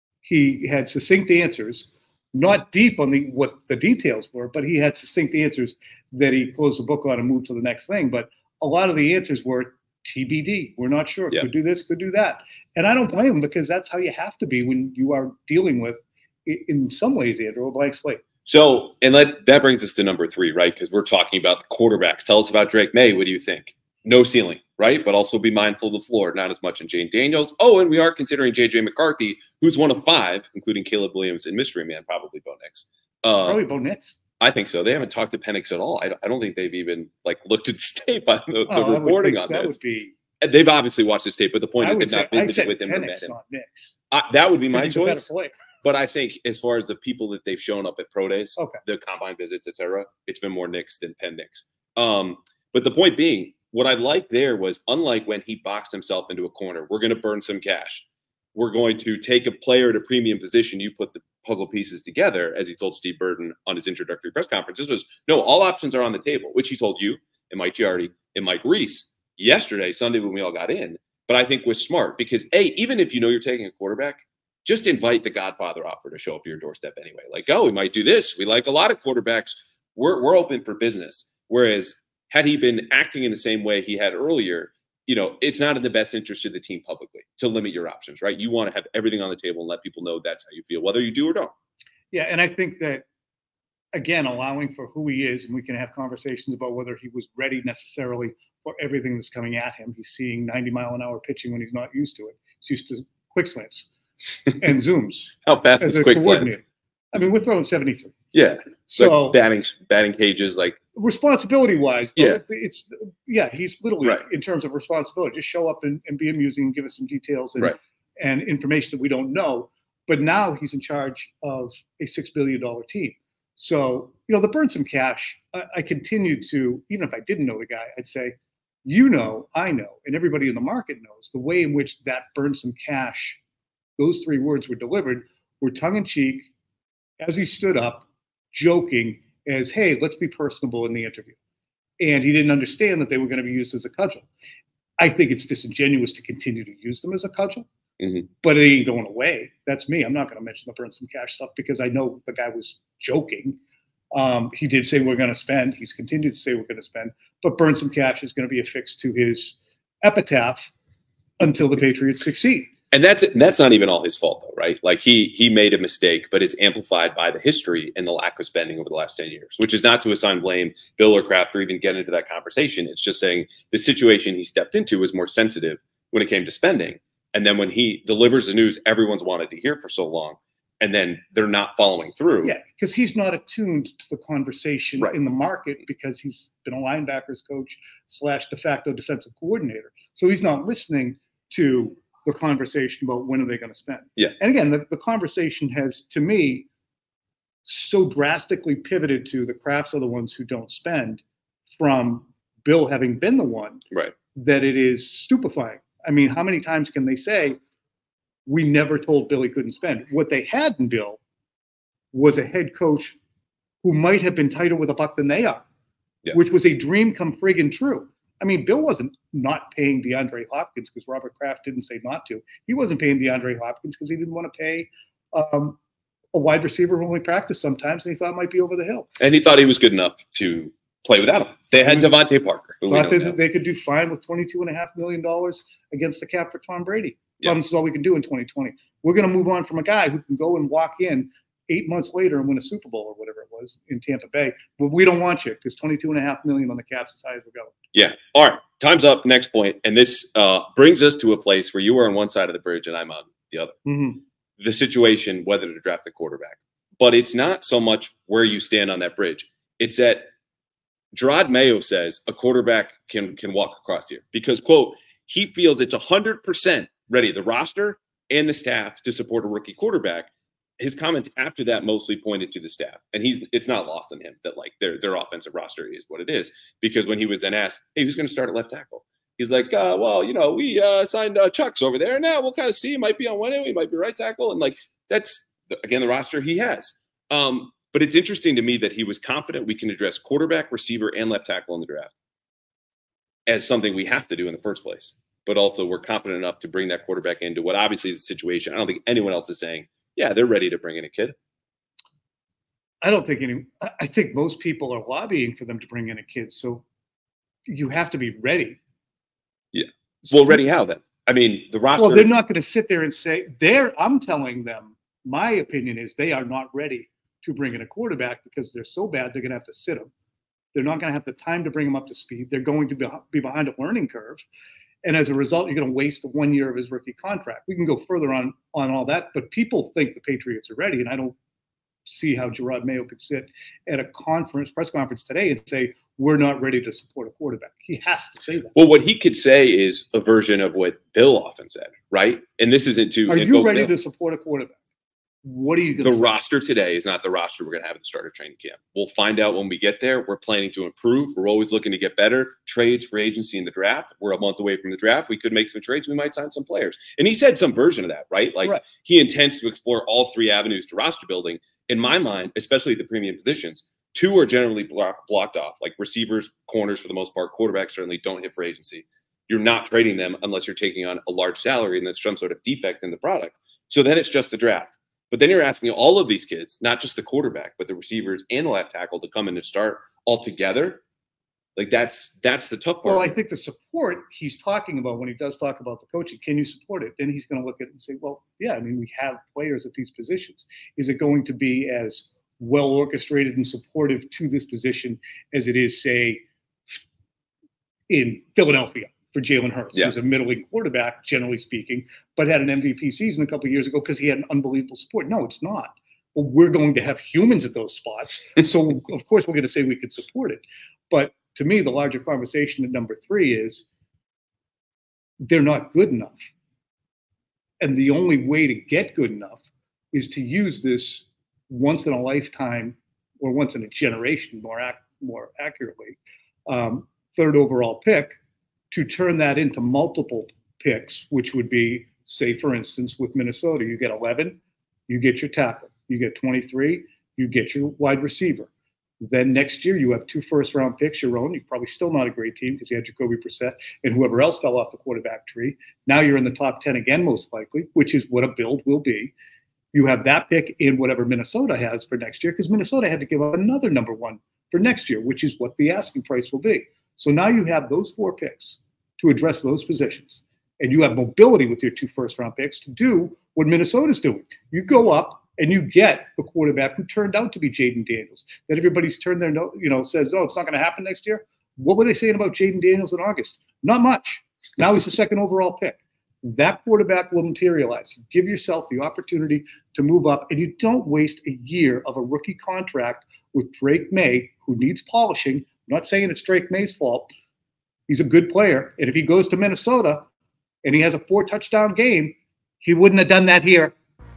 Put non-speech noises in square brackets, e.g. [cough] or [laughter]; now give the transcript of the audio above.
He had succinct answers, not deep on the what the details were, but he had succinct answers that he closed the book on and moved to the next thing. But a lot of the answers were TBD. We're not sure. Yeah. Could do this, could do that. And I don't blame him because that's how you have to be when you are dealing with, in some ways, Andrew, a blank slate. So, and let that brings us to number three, right? Because we're talking about the quarterbacks. Tell us about Drake Maye. What do you think? No ceiling, right? But also be mindful of the floor, not as much in Jayden Daniels. Oh, and we are considering JJ McCarthy, who's one of five, including Caleb Williams and Mystery Man, probably Bo Nix. Uh, Probably Bo Nix. I think so. They haven't talked to Penix at all. I don't, I don't think they've even like looked at [laughs] tape on the, the Oh, would reporting on that this. would be. They've obviously watched this tape, but the point I is they've not visited with him or met Penix, him. I, that would be my He's a better choice. But I think as far as the people that they've shown up at pro days, Okay. the combine visits, et cetera, it's been more Nix than Penix. Um, but the point being, what I liked there was unlike when he boxed himself into a corner, we're going to burn some cash. We're going to take a player at a premium position. You put the puzzle pieces together, as he told Steve Burton on his introductory press conference. This was no, all options are on the table, which he told you and Mike Giardi and Mike Reiss. yesterday, Sunday when we all got in, but I think was smart because a even if you know you're taking a quarterback, just invite the Godfather offer to show up your doorstep anyway. Like, oh, we might do this. We like a lot of quarterbacks. We're we're open for business. Whereas had he been acting in the same way he had earlier, you know, it's not in the best interest of the team publicly to limit your options, right? You want to have everything on the table and let people know that's how you feel, whether you do or don't. Yeah, and I think that again, allowing for who he is, and we can have conversations about whether he was ready necessarily for everything that's coming at him. He's seeing 90 mile an hour pitching when he's not used to it. He's used to quick slants [laughs] and zooms. How fast is quick slants? I mean, we're throwing 73. Yeah. So like batting batting cages, like responsibility wise, yeah, it's yeah, he's literally right. in terms of responsibility, just show up and, and be amusing and give us some details and, right. and information that we don't know. But now he's in charge of a six billion dollar team. So, you know, the burn some cash, I, I continue to, even if I didn't know the guy, I'd say, you know, I know, and everybody in the market knows the way in which that burn some cash, those three words were delivered were tongue in cheek as he stood up, joking as, hey, let's be personable in the interview. And he didn't understand that they were going to be used as a cudgel. I think it's disingenuous to continue to use them as a cudgel, mm-hmm. but it ain't going away. That's me. I'm not going to mention the burn some cash stuff because I know the guy was joking. Um, he did say we're going to spend. He's continued to say we're going to spend, but burn some cash is going to be affixed to his epitaph until the Patriots succeed and that's that's not even all his fault though right? Like he he made a mistake but it's amplified by the history and the lack of spending over the last 10 years which is not to assign blame bill or kraft or even get into that conversation. It's just saying the situation he stepped into was more sensitive when it came to spending. And then when he delivers the news everyone's wanted to hear for so long and then they're not following through. Yeah because he's not attuned to the conversation right. in the market because he's been a linebackers coach slash de facto defensive coordinator. So he's not listening to the conversation about when are they going to spend. Yeah. And again, the, the conversation has, to me, so drastically pivoted to the Krafts are the ones who don't spend from Bill having been the one right. that it is stupefying. I mean, how many times can they say, we never told Bill he couldn't spend? What they had in Bill was a head coach who might have been tighter with a buck than they are, yeah. which was a dream come friggin' true. I mean, Bill wasn't not paying DeAndre Hopkins because Robert Kraft didn't say not to. He wasn't paying DeAndre Hopkins because he didn't want to pay um, a wide receiver who only practiced sometimes and he thought might be over the hill. And he thought he was good enough to play without him. They had DeVante Parker. Thought they, they could do fine with $22.5 million against the cap for Tom Brady. Tom, this is all we can do in 2020. We're going to move on from a guy who can go and walk in eight months later and win a Super Bowl or whatever it was in Tampa Bay. But we don't want you because 22 and a half million on the cap's as high as we're going. Yeah. All right. Time's up. Next point. And this uh, brings us to a place where you are on one side of the bridge and I'm on the other. Mm-hmm. The situation, whether to draft a quarterback. But it's not so much where you stand on that bridge. It's that Jerod Mayo says a quarterback can can walk across here because quote he feels it's hundred percent ready the roster and the staff to support a rookie quarterback his comments after that mostly pointed to the staff, and he's it's not lost on him that like their their offensive roster is what it is because when he was then asked, "Hey, who's going to start at left tackle?" He's like, uh, "Well, you know, we uh, signed uh, Chuks over there. Now we'll kind of see. He might be on one end, he might be right tackle, and like that's again the roster he has." Um, but it's interesting to me that he was confident we can address quarterback, receiver, and left tackle in the draft as something we have to do in the first place. But also, we're confident enough to bring that quarterback into what obviously is a situation. I don't think anyone else is saying yeah, they're ready to bring in a kid. I don't think any. I think most people are lobbying for them to bring in a kid. So you have to be ready. Yeah. Well, ready how then? I mean, the roster. Well, they're not going to sit there and say they're. I'm telling them. My opinion is they are not ready to bring in a quarterback because they're so bad. They're going to have to sit them. They're not going to have the time to bring them up to speed. They're going to be behind a learning curve. And as a result, you're going to waste the one year of his rookie contract. We can go further on on all that, but people think the Patriots are ready, and I don't see how Jerod Mayo could sit at a conference press conference today and say we're not ready to support a quarterback. He has to say that. Well, what he could say is a version of what Bill often said, right? And this isn't to. Are you ready Bill. to support a quarterback? What are you going The roster today is not the roster we're going to have at the start of training camp. We'll find out when we get there. We're planning to improve. We're always looking to get better. Trades, for agency, in the draft. We're a month away from the draft. We could make some trades. We might sign some players. And he said some version of that, right? Like right. he intends to explore all three avenues to roster building. In my mind, especially the premium positions, two are generally block, blocked off, like receivers, corners for the most part. Quarterbacks certainly don't hit for agency. you're not trading them unless you're taking on a large salary and there's some sort of defect in the product. So then it's just the draft. But then you're asking all of these kids, not just the quarterback, but the receivers and the left tackle to come in and start all together. Like that's that's the tough part. Well, I think the support he's talking about when he does talk about the coaching, can you support it? Then he's going to look at it and say, well, yeah, I mean, we have players at these positions. Is it going to be as well orchestrated and supportive to this position as it is, say, in Philadelphia for Jalen Hurts, yeah. who's a middling quarterback, generally speaking, but had an MVP season a couple years ago because he had an unbelievable support. No, it's not. Well, we're going to have humans at those spots. [laughs] so, of course, we're going to say we could support it. But to me, the larger conversation at number three is they're not good enough. And the only way to get good enough is to use this once in a lifetime or once in a generation, more, ac- more accurately, um, third overall pick to turn that into multiple picks, which would be, say, for instance, with Minnesota, you get 11, you get your tackle, you get 23, you get your wide receiver. Then next year you have two first round picks, your own. You're probably still not a great team because you had Jacoby Brissett and whoever else fell off the quarterback tree. Now you're in the top 10 again, most likely, which is what a build will be. You have that pick in whatever Minnesota has for next year because Minnesota had to give up another number one for next year, which is what the asking price will be. So now you have those four picks to address those positions. And you have mobility with your two first round picks to do what Minnesota's doing. You go up and you get the quarterback who turned out to be Jayden Daniels. That everybody's turned their note, you know, says, oh, it's not going to happen next year. What were they saying about Jayden Daniels in August? Not much. Now he's the second overall pick. That quarterback will materialize. You give yourself the opportunity to move up, and you don't waste a year of a rookie contract with Drake Maye, who needs polishing. I'm not saying it's Drake Maye's fault. He's a good player. And if he goes to Minnesota and he has a four touchdown game, he wouldn't have done that here.